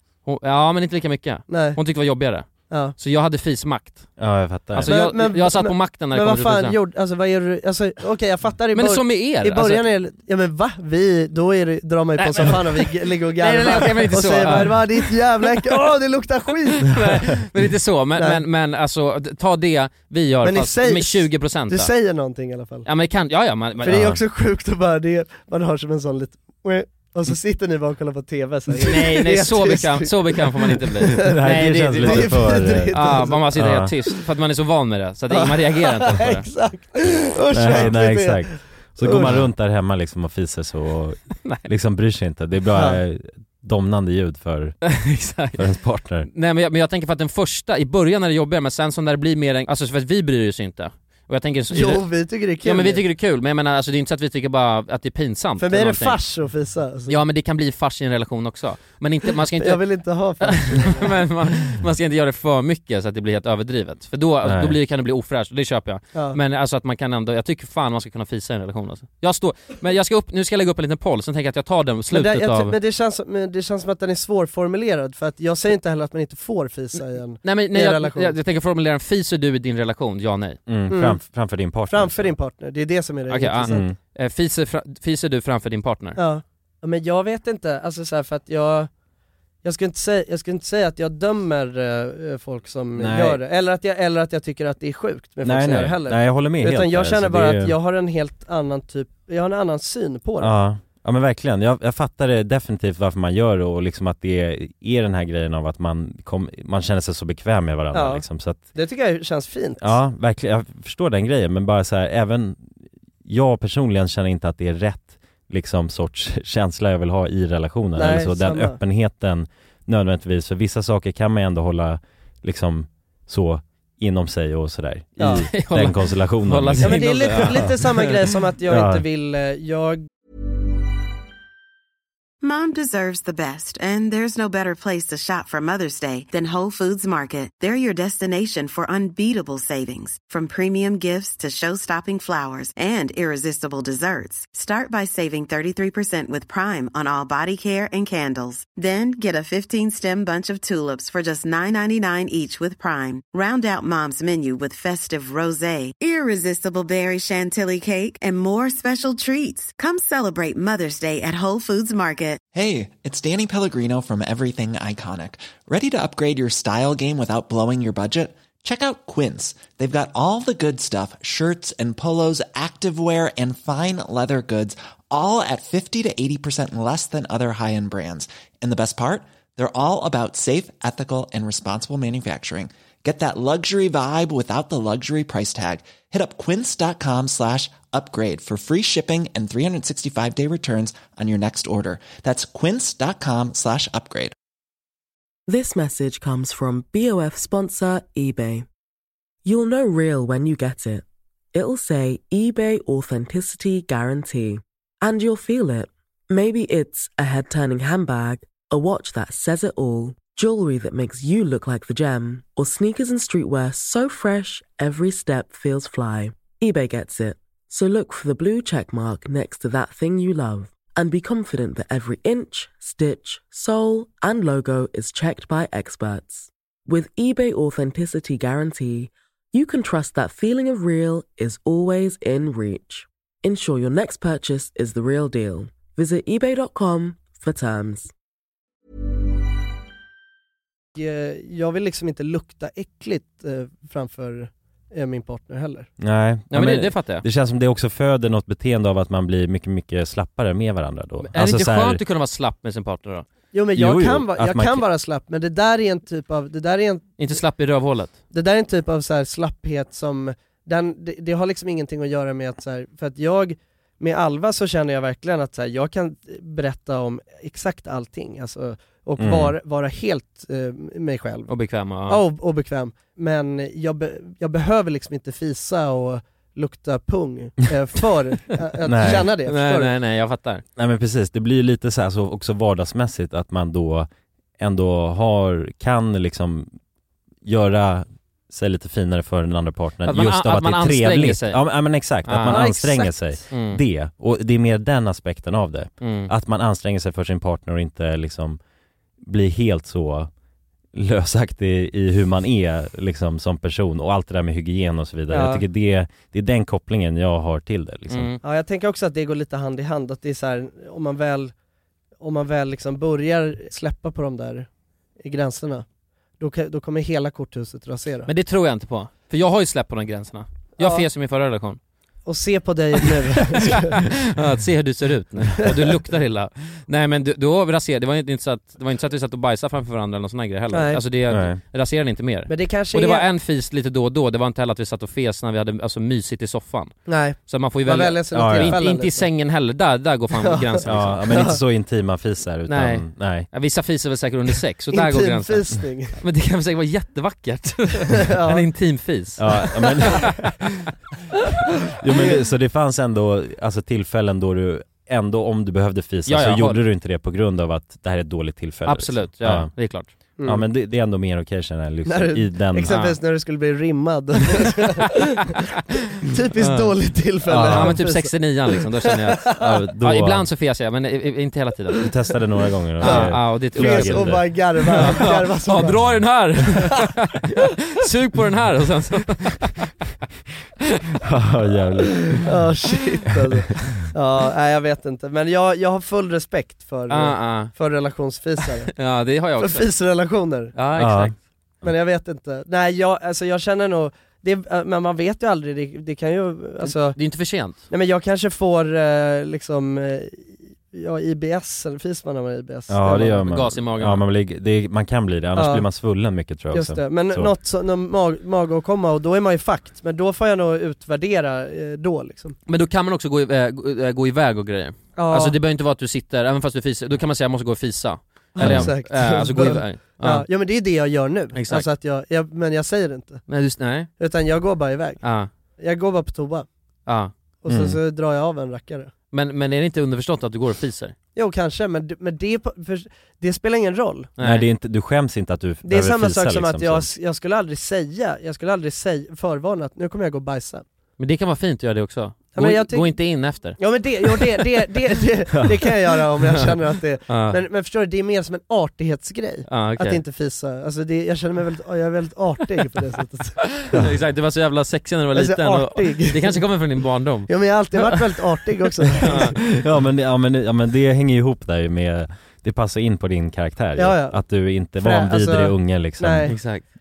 Hon, ja men inte lika mycket. Nej. Hon tyckte det var jobbigare. Ja. Så jag hade fismakt. Ja jag fattar. Alltså jag, jag satt på makten när men det kom vad till fan fisa. gjorde, alltså vad är du, alltså okej jag fattar i Men bör- som med er, I början alltså- är det, ja men va? Vi, då är det, drar man ju på Nej, som men- fan och vi g- ligger och Nej, nej, nej, okej, garvar men inte och så. säger Ja. bara "Va, ditt jävla äckel, åh det luktar skit! Men inte så, men, men, men alltså d- ta det vi gör Men ni fast säger- med 20% Du då. säger någonting i alla fall. Ja men det kan, ja ja man, För det är också sjukt att bara, det, man har som en sån liten, och så sitter ni bara och kollar på TV så här. Nej nej Helt så tyst. bekant, så bekant får man inte bli. Nej, det känns lite för- Ja, man bara sitter Ja. helt tyst för att man är så van med det så att det- man reagerar inte ens på det. Exakt! Usch, Nej, vad nej äckligt det är. exakt. Så går man Usch. runt där hemma liksom och fiser så och liksom bryr sig inte. Det är bara eh, domnande ljud för, Exakt. för ens partner. Nej men jag, men jag tänker för att den första, i början är det jobbigare men sen som när det blir mer en, alltså för att vi bryr oss inte. Och jag tänker så, Jo vi tycker det är kul Ja men vi tycker det är kul, men jag menar alltså det är inte så att vi tycker bara att det är pinsamt. För mig är eller det någonting. fars att fisa alltså. Ja men det kan bli fars i en relation också. Men inte, man ska Jag inte, vill inte ha fars men man, man ska inte göra det för mycket så att det blir helt överdrivet. För då, Nej. då blir, kan det bli ofräscht, och det köper jag. Ja. Men alltså att man kan ändå, jag tycker fan man ska kunna fisa i en relation alltså. Jag står, men jag ska upp, nu ska jag lägga upp en liten poll, sen tänker jag att jag tar den Men, slutet där, jag, ty- av... men, det känns, som- men det känns som att den är svårformulerad för att jag säger inte heller att man inte får fisa Mm. i en, Nej men nej, i en jag, relation. jag, jag tänker formulera en, fiser du i din relation? Ja nej? Mm, Mm. Framf- framför din partner. Framför din partner, det är det som är det Okej, ah, intressanta. mm. Eh, fiser, fra- fiser du framför din partner? mm. Ja. ja, men jag vet inte, alltså så här, för att jag jag skulle, inte säga, jag skulle inte säga att jag dömer eh, folk som Nej. gör det, eller att, jag, eller att jag tycker att det är sjukt med folk Nej som gör det nej. heller. nej, jag håller med helt Utan jag där, känner så bara det är- att jag har en helt annan typ, jag har en annan syn på det. Ja, ja men verkligen. Jag, jag fattar det definitivt varför man gör det och liksom att det är, är den här grejen av att man, kom, man känner sig så bekväm med varandra Ja. liksom. Så att, Det tycker jag känns fint. ja verkligen, jag förstår den grejen men bara så här, även jag personligen känner inte att det är rätt liksom sorts känsla jag vill ha i relationen. Nej, eller så, den samma. öppenheten nödvändigtvis, för vissa saker kan man ju ändå hålla liksom så inom sig och sådär Ja. i Hålla- den konstellationen. hålla Ja men det är lite, lite samma grej som att eh, jag Ja. inte vill, eh, jag Mom deserves the best, and there's no better place to shop for Mother's Day than Whole Foods Market. They're your destination for unbeatable savings, from premium gifts to show-stopping flowers and irresistible desserts. Start by saving 33% with Prime on all body care and candles. Then get a 15-stem bunch of tulips for just $9.99 each with Prime. Round out Mom's menu with festive rosé, irresistible berry chantilly cake, and more special treats. Come celebrate Mother's Day at Whole Foods Market. Hey, it's Danny Pellegrino from Everything Iconic. Ready to upgrade your style game without blowing your budget? Check out Quince. They've got all the good stuff shirts and polos, activewear, and fine leather goods, all at 50 to 80% less than other high end brands. And the best part? They're all about safe, ethical, and responsible manufacturing. Get that luxury vibe without the luxury price tag. Hit up quince.com slash upgrade for free shipping and 365 day returns on your next order. That's quince.com slash upgrade. This message comes from BOF sponsor eBay. You'll know real when you get it. It'll say eBay Authenticity Guarantee. And you'll feel it. Maybe it's a head turning handbag, a watch that says it all, jewelry that makes you look like the gem, or sneakers and streetwear so fresh every step feels fly. eBay gets it. So look for the blue check mark next to that thing you love and be confident that every inch, stitch, sole, and logo is checked by experts. With eBay Authenticity Guarantee, you can trust that feeling of real is always in reach. Ensure your next purchase is the real deal. Visit eBay.com for terms. Eh, Jag vill liksom inte lukta äckligt eh, framför eh, min partner heller. Nej, men det- det fattar jag. Det känns som det också föder något beteende av att man blir mycket, mycket slappare med varandra då. Alltså Är det inte skönt att kunna vara slapp med sin partner då? Jo men jag, kan, vara, jag kan vara slapp, men det där är en typ av, det där är en, Inte slapp i rövhålet? det där är en typ av så här slapphet som, den, det, det har liksom ingenting att göra med att så här, för att jag, med Alva så känner jag verkligen att så här, jag kan berätta om exakt allting, alltså, och Mm. vara, vara helt eh, mig själv. Och bekväm och... Ja, och, och bekväm. Men jag, be, jag behöver liksom inte fisa och lukta pung eh, för att, att känna det, förstår du? nej, jag fattar. Nej men precis, det blir ju lite så här så också vardagsmässigt att man då ändå har, kan liksom göra sig lite finare för den andra partnern Att man- just av att att, man det är anstränger trevligt. sig. Ja men- ja, men exakt, Ah. att man Ja, anstränger exakt. sig. Mm. Det, och det är mer den aspekten av det. Mm. Att man anstränger sig för sin partner och inte liksom blir helt så lösaktig i hur man är liksom som person och allt det där med hygien och så vidare. Ja. Jag tycker det, det är den kopplingen jag har till det Mm. liksom. Ja, jag tänker också att det går lite hand i hand, att det är så här, om man väl, om man väl liksom börjar släppa på de där gränserna, då, ka- då kommer hela korthuset rasera. Men det tror jag inte på. För jag har ju släppt på de gränserna. Jag Ja. fes i min förra relation. Och se på dig nu. Ja, att se hur du ser ut nu. Och du luktar illa. Nej men du- då raserade, det var inte inte så att, det var inte så att vi satt och bajsade framför varandra eller någon sån här grej heller. Nej. Alltså det Nej. raserade inte mer. Men det kanske och det är- var en fis lite då och då, det var inte heller att vi satt och fes när vi hade alltså, mysigt i soffan. Nej. Så man får ju Man välja, väljer sina Ja, ja. Inte- tillfällen liksom. inte i lite. sängen heller, där, där går fan gränsen Ja, liksom. men inte så intima fisar utan, Nej. nej. Ja, vissa fiser väl säkert under sex, och där går gränsen. Intimfisning. Men det kan väl säkert vara jättevackert? Ja. En intim fis. Ja, ja, men, jo, men det, så det fanns ändå alltså, tillfällen då du ändå om du behövde fisa Ja, så ja, Alltså, gjorde håll. du inte det på grund av att det här är ett dåligt tillfälle. liksom? Absolut, ja, det är klart. Mm. Ja men det, det är ändå mer okej känner jag liksom, När du- i den... Exempelvis när du skulle bli rimmad. Typiskt Ja. dåligt tillfälle. Ja men typ 69 liksom, då känner jag att, Ja, ja, då- ibland så fes jag men i- i- inte hela tiden. Du testade några gånger och Ja, det- ja och det Fes och inte. bara garva- garva som Ja, fan. dra i den här! Sug på den här och sen så... Ja jävlar. Ja shit alltså. Ja, nej, jag vet inte. Men jag, jag har full respekt för, Ah, ah. för relationsfisare. Ja det har jag för också. fisrelationer. Ja exakt. Men jag vet inte. Nej jag, alltså jag känner nog, det, men man vet ju aldrig, det, det kan ju, alltså Det är inte för sent. Nej men jag kanske får eh, liksom, eh, ja IBS, eller finns man när man har IBS? Ja det gör man. Gas i magen. Ja man, blir, det, man kan bli det, annars Ja. blir man svullen mycket tror jag Just också. det, men Så. något så, någon mag, magåkomma och då är man ju fucked, men då får jag nog utvärdera eh, då liksom. Men då kan man också gå, i, eh, gå, eh, gå iväg och grejer. Ja. Alltså det behöver inte vara att du sitter, även fast du fiser, då kan man säga jag måste gå och fisa. Ja, Eller, exakt. eh, alltså gå iväg. Ja. Ja. men det är ju det jag gör nu, Exakt. Alltså att jag, jag, men jag säger det inte. Nej, just, nej. Utan jag går bara iväg. Ja. Jag går bara på toa, Ja. Mm. och så, så drar jag av en rackare. Men, men är det inte underförstått att du går och fiser? Jo kanske, men, d- men det, är på- för, det spelar ingen roll. Nej, det är inte, du skäms inte att du Det är samma sak som liksom, att jag, jag skulle aldrig säga, jag skulle aldrig säga, förvarna att nu kommer jag gå och bajsa. Men det kan vara fint att göra det också. Ja, Gå, men jag tyck- gå inte in efter. Ja men det, jo, det, det, det, det, det kan jag göra om jag känner att det, Ja. Ah. men, men förstår du, det är mer som en artighetsgrej. Ja, okej. Att inte fisa, alltså det, jag känner mig väldigt, jag är väldigt artig på det sättet. Ah, Exakt, du var så jävla sexig när du var Alltså, Jag är så liten. och- artig. Det kanske kommer från din barndom. Ja men jag har alltid varit väldigt artig också. ja, men, det- ja, men, ja men det hänger ju ihop där ju med, det passar in på din karaktär ju. Ja, ja. Att du inte var Frä- en vidrig alltså, unge liksom nej.